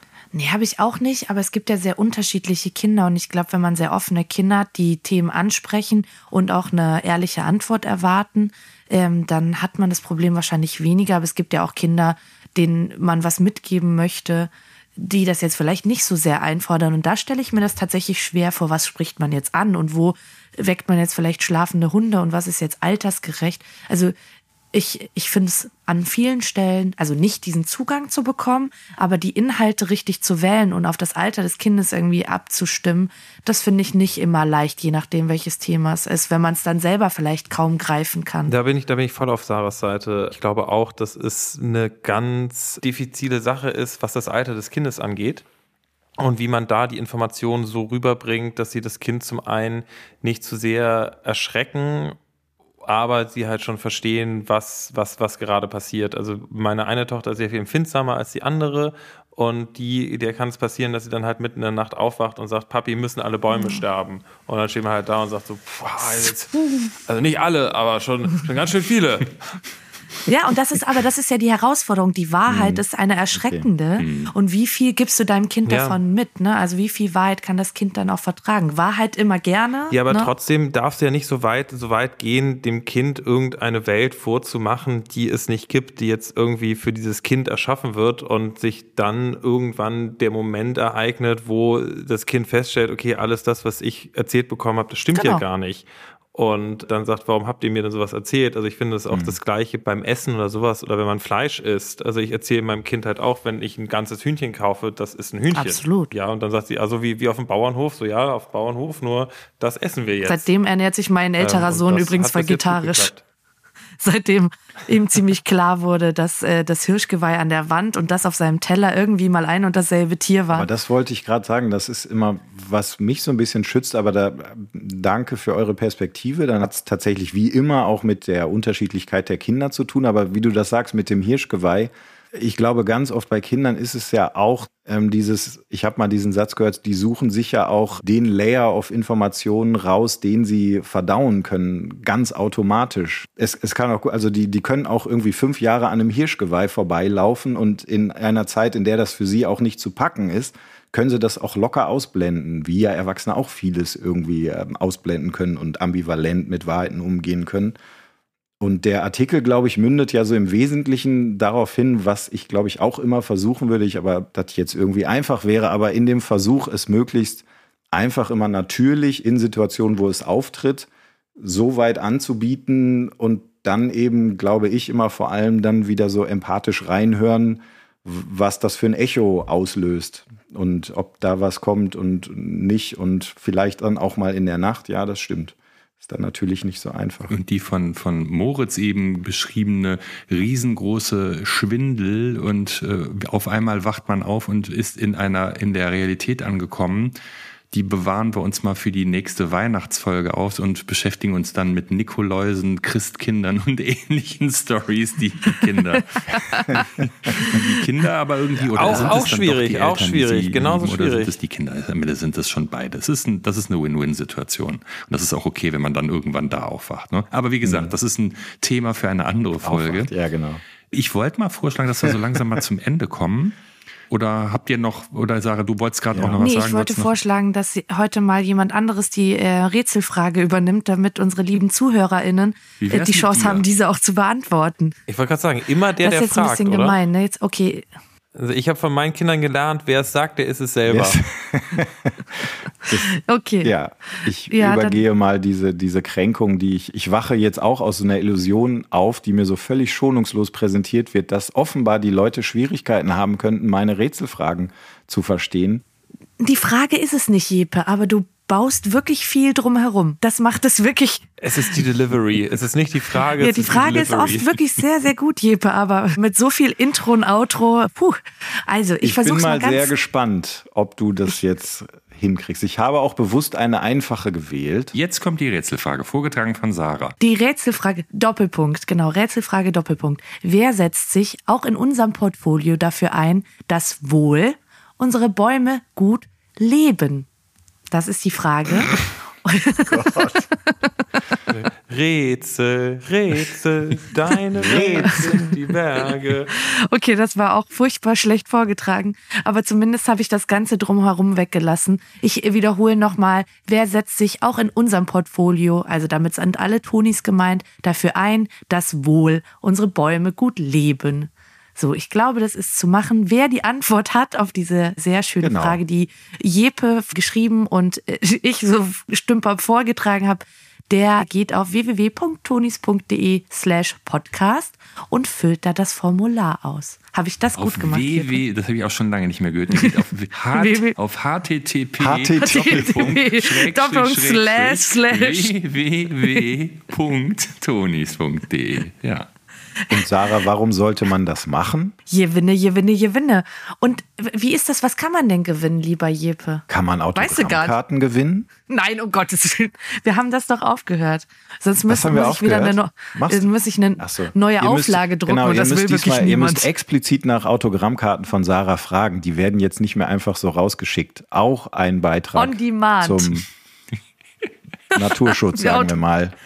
Nee, habe ich auch nicht, aber es gibt ja sehr unterschiedliche Kinder und ich glaube, wenn man sehr offene Kinder hat, die Themen ansprechen und auch eine ehrliche Antwort erwarten, ähm, dann hat man das Problem wahrscheinlich weniger. Aber es gibt ja auch Kinder, denen man was mitgeben möchte, die das jetzt vielleicht nicht so sehr einfordern. Und da stelle ich mir das tatsächlich schwer vor, was spricht man jetzt an und wo weckt man jetzt vielleicht schlafende Hunde und was ist jetzt altersgerecht. Also ich, ich finde es an vielen Stellen, also nicht diesen Zugang zu bekommen, aber die Inhalte richtig zu wählen und auf das Alter des Kindes irgendwie abzustimmen, das finde ich nicht immer leicht, je nachdem, welches Thema es ist, wenn man es dann selber vielleicht kaum greifen kann. Da bin ich, da bin ich voll auf Sarahs Seite. Ich glaube auch, dass es eine ganz diffizile Sache ist, was das Alter des Kindes angeht. Und wie man da die Informationen so rüberbringt, dass sie das Kind zum einen nicht zu sehr erschrecken, aber sie halt schon verstehen, was, was, was gerade passiert. Also meine eine Tochter ist sehr viel empfindsamer als die andere und die, der kann es passieren, dass sie dann halt mitten in der Nacht aufwacht und sagt, Papi, müssen alle Bäume sterben. Und dann steht man halt da und sagt so, boah, jetzt, also nicht alle, aber schon, schon ganz schön viele. Ja, und das ist aber, das ist ja die Herausforderung. Die Wahrheit Mhm. ist eine erschreckende. Und wie viel gibst du deinem Kind Ja. davon mit? Ne? Also wie viel Wahrheit kann das Kind dann auch vertragen? Wahrheit immer gerne. Ja, aber ne? trotzdem darfst du ja nicht so weit, so weit gehen, dem Kind irgendeine Welt vorzumachen, die es nicht gibt, die jetzt irgendwie für dieses Kind erschaffen wird und sich dann irgendwann der Moment ereignet, wo das Kind feststellt, okay, alles das, was ich erzählt bekommen habe, das stimmt ja Genau. gar nicht. Und dann sagt, warum habt ihr mir denn sowas erzählt? Also ich finde das auch das Gleiche beim Essen oder sowas oder wenn man Fleisch isst. Also ich erzähle meinem Kind halt auch, wenn ich ein ganzes Hühnchen kaufe, das ist ein Hühnchen. Absolut. Ja, und dann sagt sie, also wie, wie auf dem Bauernhof, so ja, auf dem Bauernhof, nur das essen wir jetzt. Seitdem ernährt sich mein älterer Ähm, Sohn übrigens vegetarisch. Seitdem ihm ziemlich klar wurde, dass äh, das Hirschgeweih an der Wand und das auf seinem Teller irgendwie mal ein und dasselbe Tier war. Aber das wollte ich gerade sagen, das ist immer, was mich so ein bisschen schützt, aber da danke für eure Perspektive. Dann hat es tatsächlich wie immer auch mit der Unterschiedlichkeit der Kinder zu tun, aber wie du das sagst mit dem Hirschgeweih, ich glaube, ganz oft bei Kindern ist es ja auch ähm, dieses, ich habe mal diesen Satz gehört, die suchen sich ja auch den Layer of Informationen raus, den sie verdauen können, ganz automatisch. Es, es kann auch, also die, die können auch irgendwie fünf Jahre an einem Hirschgeweih vorbeilaufen und in einer Zeit, in der das für sie auch nicht zu packen ist, können sie das auch locker ausblenden, wie ja Erwachsene auch vieles irgendwie ähm, ausblenden können und ambivalent mit Wahrheiten umgehen können. Und der Artikel, glaube ich, mündet ja so im Wesentlichen darauf hin, was ich, glaube ich, auch immer versuchen würde, ich aber das jetzt irgendwie einfach wäre, aber in dem Versuch, es möglichst einfach immer natürlich in Situationen, wo es auftritt, so weit anzubieten und dann eben, glaube ich, immer vor allem dann wieder so empathisch reinhören, was das für ein Echo auslöst und ob da was kommt und nicht und vielleicht dann auch mal in der Nacht, ja, das stimmt. Ist dann natürlich nicht so einfach. Und die von, von Moritz eben beschriebene riesengroße Schwindel und äh, auf einmal wacht man auf und ist in einer, in der Realität angekommen. Die bewahren wir uns mal für die nächste Weihnachtsfolge aus und beschäftigen uns dann mit Nikoläusen, Christkindern und ähnlichen Stories, die Kinder, die Kinder aber irgendwie oder Auch- sind es auch schwierig, die auch Eltern, schwierig, genauso lieben, oder schwierig. Sind es die Kinder? Am Ende sind es schon beide. Das ist, ein, das ist eine Win-Win-Situation. Und das ist auch okay, wenn man dann irgendwann da aufwacht. Ne? Aber wie gesagt, das ist ein Thema für eine andere Folge. Aufwacht, Ja, genau. Ich wollte mal vorschlagen, dass wir so langsam mal zum Ende kommen. Oder habt ihr noch, oder Sarah, du wolltest gerade auch noch was Nee, sagen? ich wollte vorschlagen, dass heute mal jemand anderes die äh, Rätselfrage übernimmt, damit unsere lieben ZuhörerInnen äh, die Chance haben, diese auch zu beantworten. Ich wollte gerade sagen, immer der, das ist der jetzt ein fragt, bisschen oder? gemein. Ne? Jetzt, okay, Also ich habe von meinen Kindern gelernt, wer es sagt, der ist es selber. Yes. okay. Ja, ich Ja, dann- übergehe mal diese, diese Kränkung, die ich, ich wache jetzt auch aus so einer Illusion auf, die mir so völlig schonungslos präsentiert wird, dass offenbar die Leute Schwierigkeiten haben könnten, meine Rätselfragen zu verstehen. Die Frage ist es nicht, Jepe, aber du baust wirklich viel drum herum. Das macht es wirklich. Es ist die Delivery. Es ist nicht die Frage. Ja, es die Frage ist Delivery. oft wirklich sehr, sehr gut, Jepe, aber mit so viel Intro und Outro, puh. Also, ich, Ich, bin versuche mal mal sehr gespannt, ob du das jetzt hinkriegst. Ich habe auch bewusst eine einfache gewählt. Jetzt kommt die Rätselfrage, vorgetragen von Sarah. Die Rätselfrage, Doppelpunkt, genau, Rätselfrage, Doppelpunkt. Wer setzt sich auch in unserem Portfolio dafür ein, dass wohl unsere Bäume gut leben? Das ist die Frage. Rätsel, Rätsel, deine Rätsel, die Berge. Okay, das war auch furchtbar schlecht vorgetragen, aber zumindest habe ich das Ganze drumherum weggelassen. Ich wiederhole nochmal, wer setzt sich auch in unserem Portfolio, also damit sind alle Tonis gemeint, dafür ein, dass wohl unsere Bäume gut leben? So, ich glaube, das ist zu machen. Wer die Antwort hat auf diese sehr schöne Genau. Frage, die Jepe geschrieben und äh, ich so stümper vorgetragen habe, der geht auf www.tonis.de slash podcast und füllt da das Formular aus. Habe ich das Auf gut gemacht? Www, das habe ich auch schon lange nicht mehr gehört. Der geht auf, auf http HTTP. Www.tonis.de. Ja. Und Sarah, warum sollte man das machen? Gewinne, gewinne, gewinne. Und wie ist das? Was kann man denn gewinnen, lieber Jepe? Kann man Weißt du. Autogrammkarten gewinnen? Nein, um Gottes Willen. Wir haben das doch aufgehört. Sonst müssen, muss ich wieder eine, Machst muss ich eine so. neue Ihr müsst- Auflage drucken genau, und ihr das müsst will wirklich diesmal, Ihr niemand. müsst explizit nach Autogrammkarten von Sarah fragen. Die werden jetzt nicht mehr einfach so rausgeschickt. Auch ein Beitrag On demand. zum Naturschutz, sagen wir mal.